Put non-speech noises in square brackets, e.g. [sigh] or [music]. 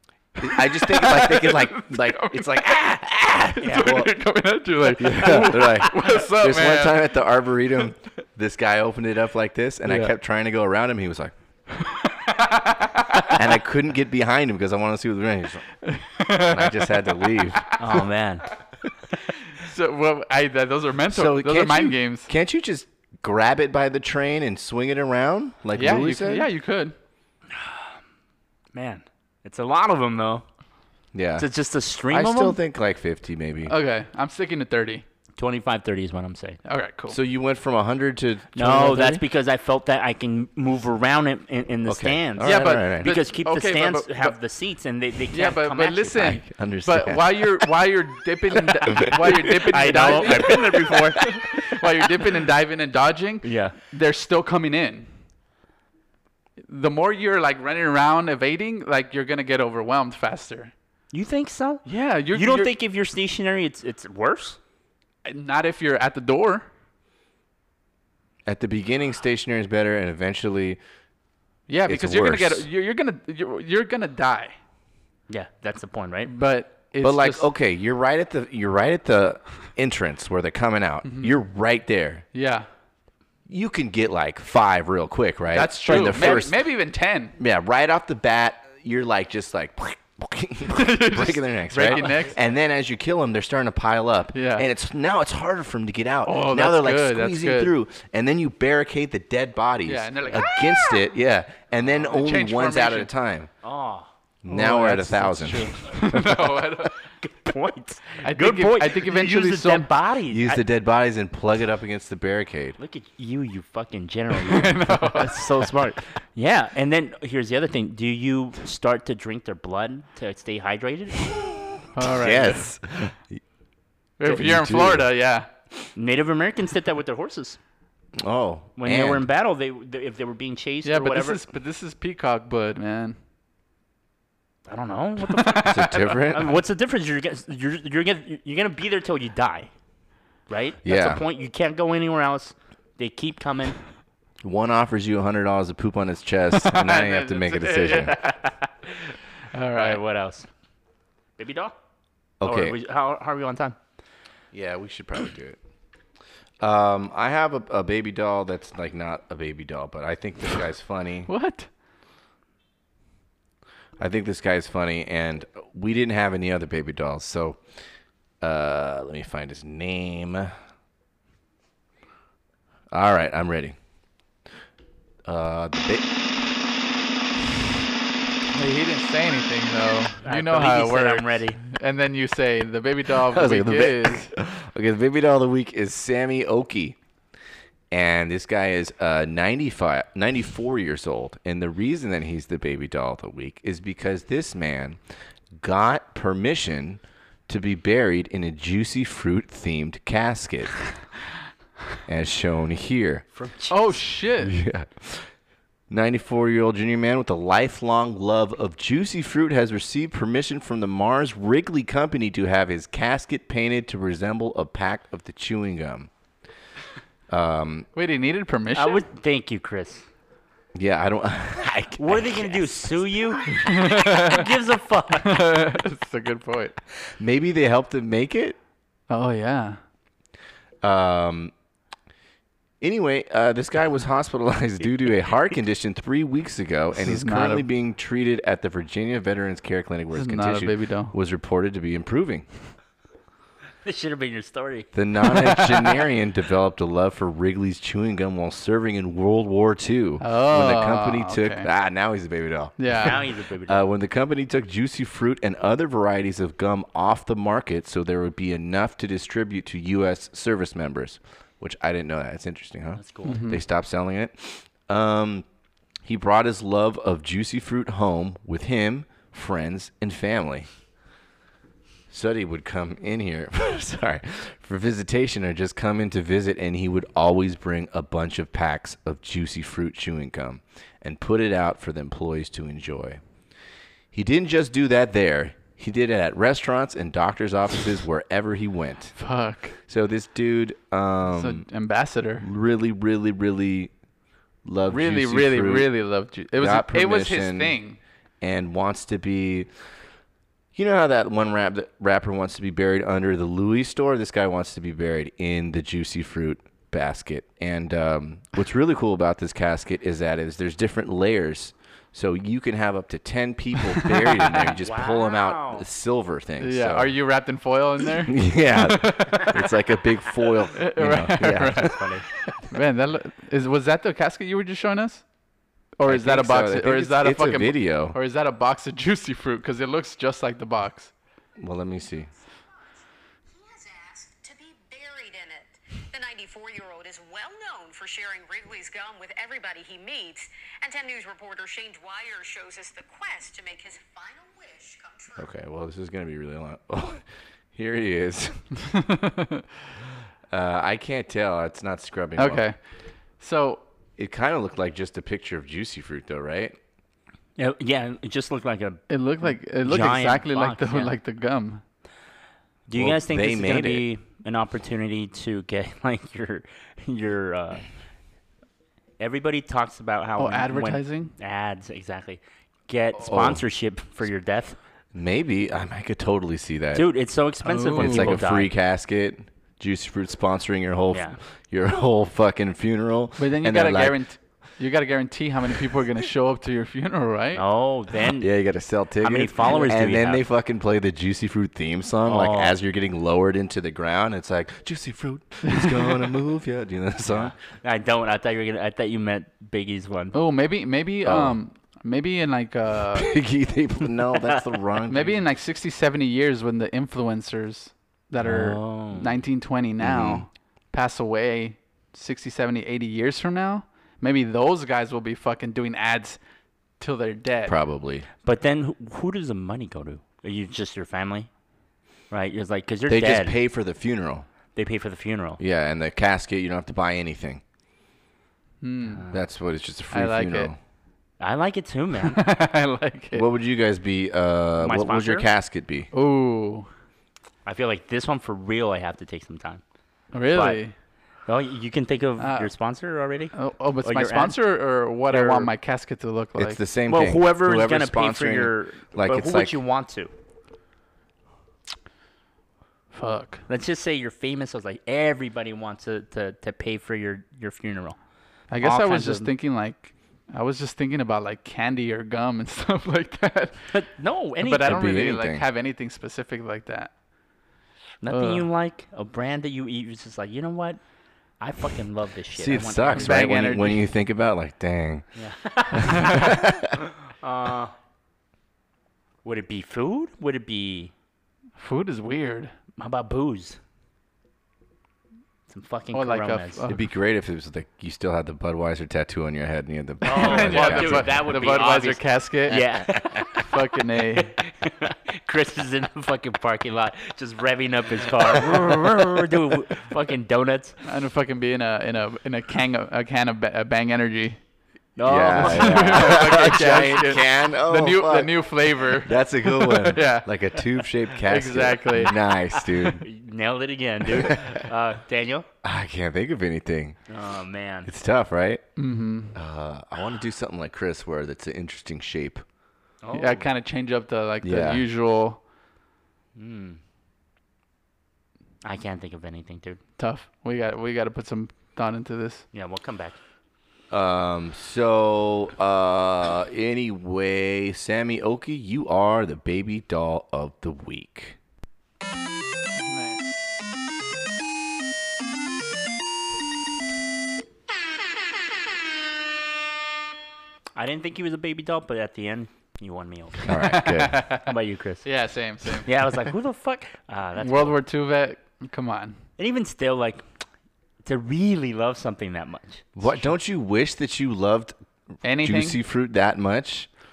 [laughs] I just think like they can like [laughs] like it's like ah ah. Yeah, well, They're coming at you like [laughs] they're like [laughs] What's up, There's Oh, man? one time at the arboretum, this guy opened it up like this, and I Yeah. kept trying to go around him. He [laughs] was like, and I couldn't get behind him because I wanted to see what the ring. was like, and I just had [laughs] to leave. Oh man. so. Well, I that, those are mental. So those are can't mind you, games. Can't you just grab it by the train and swing it around like Yeah, Louis you could, said? yeah, you could. Man, it's a lot of them though. yeah. It's just a stream I of still them. think like 50 maybe. Okay, I'm sticking to 30. 25, 30 is what I'm saying. All right, cool. so you went from 100 to No, that's 25, 30? because I felt that I can move around it in, in the Okay. stands. All yeah, right, but all right, all right. Because keep okay, the but- stands but- have the seats and they, they can't yeah, but come but at you. listen, I understand. but while you're while you're dipping and di- while you're dipping, [laughs] I and know. dodging- I've been there before. [laughs] while you're dipping and diving and dodging, Yeah. they're still coming in. The more you're like running around evading, like you're gonna get overwhelmed faster. You think so? Yeah, you're, You don't you're- think if you're stationary, it's it's worse? not if you're at the door. At the beginning, stationary is better, and eventually, Yeah, It's because you're gonna worse. get you're, you're gonna you're, you're gonna die. Yeah, that's the point, right? But it's but like, just- okay, you're right at the you're right at the entrance where they're coming out. Mm-hmm. You're right there. yeah, You can get like five real quick, right? that's true. In the maybe, first, maybe even ten. [laughs] yeah, right off the bat, you're like just like [laughs] breaking their necks, breaking right? necks. And then as you kill them, they're starting to pile up. Yeah. and it's now it's harder for them to get out. Oh, now that's they're like good, that's squeezing good. through, and then you barricade the dead bodies Yeah, and they're like, "Ah!" Oh, against it. Yeah, and then change only one's out at a formation. time. Oh, Now we're at a that's- that's thousand. no, I don't- [laughs] point. I Good think if- point. I think You eventually use the some- dead body. [laughs] Use the dead bodies and plug it up against the barricade. Look at you, you fucking [laughs] general. That's so smart. [laughs] Yeah, and then here's the other thing. Do you start to drink their blood to stay hydrated? All right. Yes. If you're in do. Florida, yeah. Native Americans did that with their horses. Oh. When they and- were in battle, they, they if they were being chased Yeah, or but whatever. this is but this is peacock blood, man. I don't know. What the fuck? Is [laughs] it I different? mean, what's the difference? You're gonna, you're you're gonna you're gonna be there till you die, right? Yeah. That's the point. You can't go anywhere else. They keep coming. One offers you hundred dollars to poop on his chest, and now you have to make a decision. All All right. right. What else? Baby doll. Or Okay. we- how, how are we on time? Yeah, we should probably do it. Um, I have a, a baby doll that's like not a baby doll, but I think this guy's funny. What? I think this guy's funny, and we didn't have any other baby dolls, so uh, let me find his name. All right, I'm ready. Uh, the Hey, he didn't say anything though. You know believe how he it said, works. "I'm ready." And then you say the baby doll of [laughs] I the was like, week "The ba- is ba- [laughs] okay, the baby doll of the week is Sammy Oki, and this guy is uh, 95, 94 years old. And the reason that he's the baby doll of the week is because this man got permission to be buried in a juicy fruit themed casket, as shown here. oh shit. Yeah. 94 year old junior man with a lifelong love of juicy fruit has received permission from the Mars Wrigley Company to have his casket painted to resemble a pack of the chewing gum. Wait, he needed permission. I would thank you, Chris. Yeah, I don't. [laughs] I, What are they gonna do? Sue you? [laughs] Who gives a fuck? [laughs] That's a good point. maybe they helped him make it? Oh yeah. Um, anyway, uh, this guy was hospitalized due to a heart condition three weeks ago, and he's is not a- currently being treated at the Virginia Veterans Care Clinic, where This his is not a condition baby doll. was reported to be improving. This should have been your story. The nonagenarian [laughs] developed a love for Wrigley's chewing gum while serving in World War II. when the Oh, company took okay. ah now he's a baby doll. Now Yeah. he's a baby. Uh, when the company took juicy fruit and other varieties of gum off the market, so there would be enough to distribute to U.S. service members, which I didn't know that. That's interesting, huh? That's cool. They stopped selling it. Um, he brought his love of juicy fruit home with him, friends, and family. Suddy would come in here, [laughs] sorry, for visitation or just come in to visit, and he would always bring a bunch of packs of juicy fruit chewing gum and put it out for the employees to enjoy. He didn't just do that there, he did it at restaurants and doctor's offices wherever he went. Fuck. So this dude, um, So ambassador. really, really, really loved Really, juicy really, fruit really loved you. It was got it was his permission. thing. and wants to be. You know how that one rap, rapper wants to be buried under the Louis store. This guy wants to be buried in the juicy fruit basket. And um, what's really cool about this casket is that is there's different layers, so you can have up to [laughs] ten people buried in there. You just pull them out, Wow. with silver things. Yeah. so- Are you wrapped in foil in there? [laughs] [laughs] Yeah, it's like a big foil. You know? [laughs] yeah. [laughs] Man, that lo- is was that the casket you were just showing us? Or I is that a think so. box? I or think is it's- that a it's fucking video? Or is that a box of juicy fruit? Because it looks just like the box. Well, let me see. He has asked to be buried in it. The 94 year old is well known for sharing Wrigley's gum with everybody he meets. And 10 News reporter Shane Dwyer shows us the quest to make his final wish come true. Okay, well, this is going to be really long. [laughs] Here he [laughs] is. uh, I can't tell. It's not scrubbing. well. Okay. So It kind of looked like just a picture of juicy fruit, though, right? Yeah, yeah, it just looked like a. it looked like it looked Giant exactly like box, the yeah. like the gum. Do you Well, guys think they this is gonna made be it. an opportunity to get [laughs] like your your? uh Everybody talks about how Oh, when- when- advertising? ads exactly. Oh. Get sponsorship for your death, Maybe. I, I could totally see that. dude. It's so expensive when it's like people a die. free casket. Juicy fruit sponsoring your whole, Yeah. your whole fucking funeral. But then you And they're gotta like, guarantee you gotta guarantee how many people are gonna show up to your [laughs] funeral, right? Oh, then Yeah, you gotta sell tickets. many followers do And you then have? they fucking play the Juicy Fruit theme song, like Oh. as you're getting lowered into the ground. It's like Juicy Fruit is gonna move you. Do you know that song? I don't. I thought you were gonna. I thought you meant Biggie's one. Oh, maybe maybe um maybe in like uh Piggy, they no, that's the wrong. Hmm. maybe in like 60 70 years when the influencers that are Oh. nineteen twenty now pass away 60 70 80 years from now maybe those guys will be fucking doing ads till they're dead probably But then, who, who does the money go to? Are you just your family, right? It's like because you're they dead. just pay for the funeral. they pay for the funeral. Yeah, and the casket, you don't have to buy anything. That's what it's just a free I like funeral. I like it [laughs] too, man. i [laughs] like it What would you guys be? Uh, My what would your sponsor? casket be? ooh I feel like this one for real. I have to take some time. really Oh, y- you can think of Uh, your sponsor already. oh, oh, but it's Or my your ad? sponsor or what i Your- want my casket to look like It's the same well, thing. whoever is Whoever's gonna pay for sponsoring- your like but it's who like would you want to? Fuck. Let's just say you're famous. I was like, everybody wants to, to, to pay for your, your funeral. I guess All I was kinds just of- thinking like, I was just thinking about like candy or gum and [laughs] stuff like that. But no, anything. But I don't be really like anything. have anything specific like that. Nothing Ugh. you like, a brand that you eat, you're just like, you know what? I fucking love this shit. See, I it want sucks, bag right? When you, energy. when you think about like, dang, Would it be food? Would it be Food is weird. how about booze? Some fucking Or like a- [laughs] Coronas. a- it'd be great if it was like you still had the Budweiser tattoo on your head and you had [laughs] the. well, Yeah, Oh, dude, the- that would the be Budweiser obvious. casket. yeah, [laughs] Fucking a. [laughs] Chris is in the fucking parking lot, just revving up his car, [laughs] doing fucking [laughs] donuts. I'd fucking be in a in a in a can of, a can of ba- a Bang Energy. No, Yeah, [laughs] Like [laughs] a giant casket. can. Oh, the new the fuck. new flavor. That's a good one. [laughs] Yeah. like [laughs] a tube-shaped casket. Exactly. Nice, dude. Oh, [laughs] nailed it again, dude. Uh, Daniel. I can't think of anything. Oh man. It's tough, right? Mm-hmm. Uh, I want to do something like Chris, where that's an interesting shape. Oh. Yeah, kind of change up the like Yeah. the usual I can't think of anything, dude. tough. We got we got to put some thought into this. Yeah, we'll come back. Um. So, uh, anyway, Sammy Oki, you are the baby doll of the week. I didn't think he was a baby doll, but at the end, you won [laughs] me over. All [laughs] right, good. How about you, Chris? Yeah, same [laughs] same. Yeah, I was like, who the fuck? Ah, that's World War II vet. Come on. and even still, like, to really love something that much. what don't you wish that you loved Anything. juicy fruit that much?